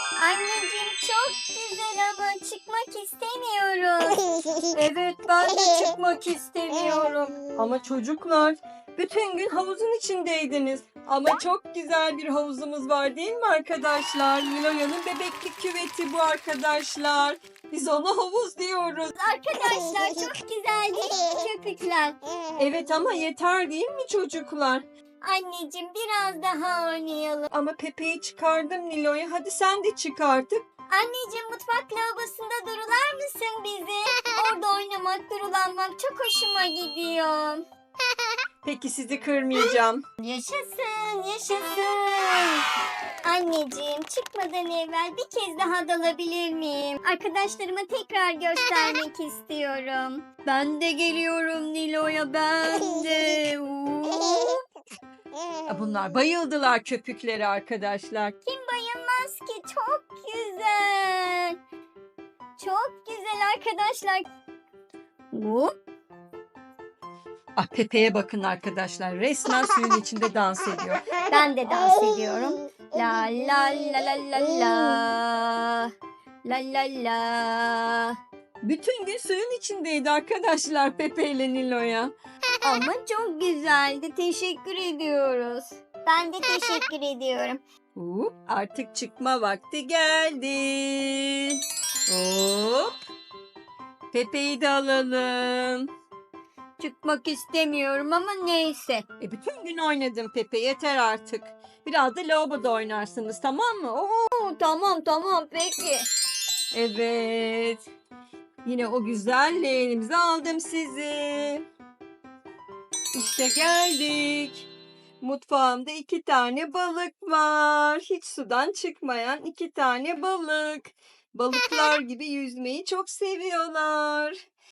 Anneciğim çok güzel ama çıkmak istemiyorum. Evet, ben de çıkmak istemiyorum. Ama çocuklar, bütün gün havuzun içindeydiniz. Ama çok güzel bir havuzumuz var değil mi arkadaşlar? Niloya'nın bebeklik küveti bu arkadaşlar. Biz ona havuz diyoruz. Arkadaşlar çok güzel değil mi köpükler? Evet ama yeter değil mi çocuklar? Anneciğim biraz daha oynayalım. Ama Pepe'yi çıkardım Nilo'ya. Hadi sen de çık artık. Anneciğim mutfak lavabosunda durular mısın bizi? Orada oynamak, durulanmak çok hoşuma gidiyor. Peki sizi kırmayacağım. Yaşasın, yaşasın. Anneciğim çıkmadan evvel bir kez daha dalabilir miyim? Arkadaşlarıma tekrar göstermek istiyorum. Ben de geliyorum Nilo'ya ben de. Bunlar bayıldılar köpükleri arkadaşlar. Kim bayılmaz ki? Çok güzel. Çok güzel arkadaşlar. Hop. Ah Pepe'ye bakın arkadaşlar. Resmen suyun içinde dans ediyor. Ben de dans ediyorum. La la la la la la. La la la. Bütün gün suyun içindeydi arkadaşlar Pepe ile Nilo'ya. Ama çok güzeldi. Teşekkür ediyoruz. Ben de teşekkür ediyorum. Hop, artık çıkma vakti geldi. Hop. Pepe'yi de alalım. Çıkmak istemiyorum ama neyse. E bütün gün oynadım Pepe yeter artık. Biraz da lavaboda oynarsınız tamam mı? Oo, tamam tamam peki. evet. Yine o güzel leğenimize aldım sizi. İşte geldik. Mutfağımda iki tane balık var. Hiç sudan çıkmayan iki tane balık. Balıklar gibi yüzmeyi çok seviyorlar.